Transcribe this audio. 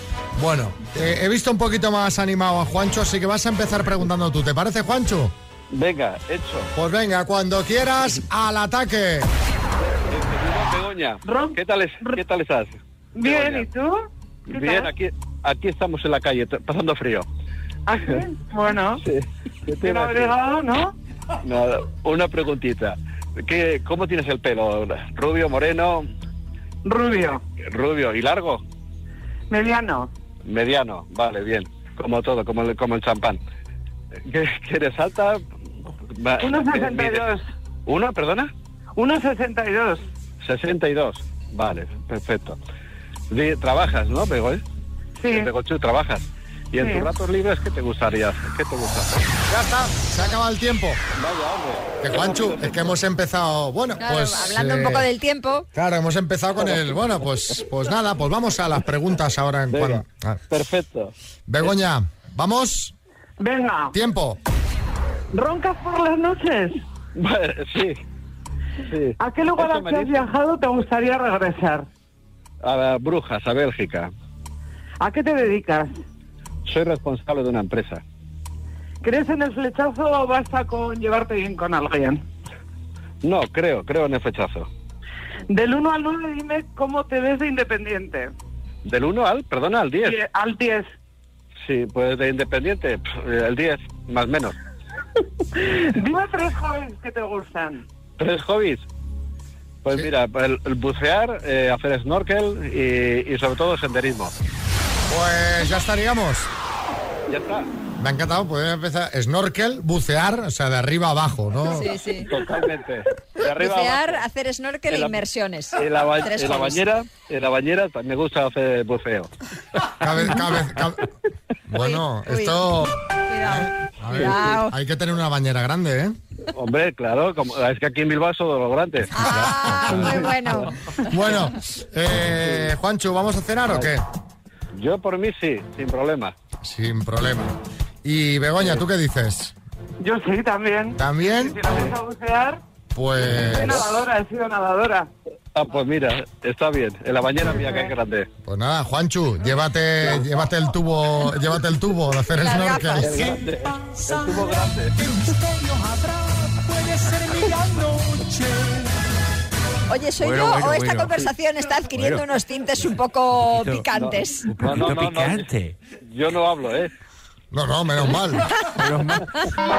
Bueno, eh, he visto un poquito más animado a Juancho, así que vas a empezar preguntando tú. ¿Te parece, Juancho? Venga, hecho. Pues venga, cuando quieras, al ataque. Begoña, ¿qué tal, es, ¿qué tal estás? Bien, ¿y tú? ¿Qué Bien, tal? aquí, aquí estamos en la calle, t- pasando frío. ¿Ah, sí? Bueno, Sí, ¿qué te bien iba a decir? abrigado, ¿no? Nada, una preguntita. ¿Qué, ¿Cómo tienes el pelo? ahora? ¿Rubio, moreno? Rubio. Rubio, ¿y largo? Mediano. Mediano, vale, bien. Como todo, como el, como el champán. ¿Qué, qué eres alta? Va- mide- 1,62. ¿Una, perdona? 1,62. 62. Vale, perfecto. Di- Trabajas, ¿no, Bego? eh? Sí. Begochu, trabajas. ¿Y en Sí. tus ratos libres qué te gustaría? hacer? ¿Qué te gusta hacer? Ya está, se ha acabado el tiempo. Que Juancho, es que hemos empezado. Bueno, Claro, pues. hablando un eh, poco del tiempo. Claro, hemos empezado con el. Bueno, pues, pues nada, pues vamos a las preguntas ahora en cuanto. Perfecto. Begoña, ¿vamos? Venga. Tiempo. ¿Roncas por las noches? sí. sí. ¿A qué lugar Eso al me que has dice. viajado te gustaría regresar? A la Brujas, a Bélgica. ¿A qué te dedicas? Soy responsable de una empresa. ¿Crees en el flechazo o basta con llevarte bien con alguien? No, creo, creo en el fechazo. Del 1 al 9 dime cómo te ves de independiente. Del 1 al, perdona, al 10. Die- Al 10. Sí, pues de independiente, pf, el 10, más menos. Dime tres jóvenes que te gustan. ¿Tres hobbies? Pues mira, el, el bucear, eh, hacer snorkel y, y sobre todo senderismo. Pues ya estaríamos. Ya está. Me ha encantado poder empezar. Snorkel, bucear, o sea, de arriba a abajo, ¿no? Sí, sí. Totalmente. De arriba Bucear, abajo. hacer snorkel e En la- inmersiones. En la, ba- Tres en la hobbies. bañera, en la bañera ta- me gusta hacer buceo. Cabe- cabe- cabe- Bueno, Uy, uy. esto. ¿eh? Cuidado. A ver, Cuidado. hay que tener una bañera grande, ¿eh? Hombre, claro, como, es que aquí en Bilbao es todo lo grande. Ah, Muy bueno. Bueno, eh, Juancho, ¿vamos a cenar o qué? Yo por mí sí, sin problema. Sin problema. Y Begoña, ¿tú qué dices? Yo sí, también. ¿También? Si no vas a bucear, soy Pues, nadadora, he sido nadadora. Ah, pues mira, está bien. En la bañera mía que es grande. pues nada, Juanchu, llévate, llévate el tubo, llévate el tubo de hacer Las El snorkel. grande, el tubo grande. Puede ser mi gran noche. Oye, ¿soy Bueno, yo bueno, o esta bueno. conversación está adquiriendo Bueno. unos tintes un poco poquito, picantes? No, no, no, no. Yo no hablo, ¿eh? No, no, menos mal.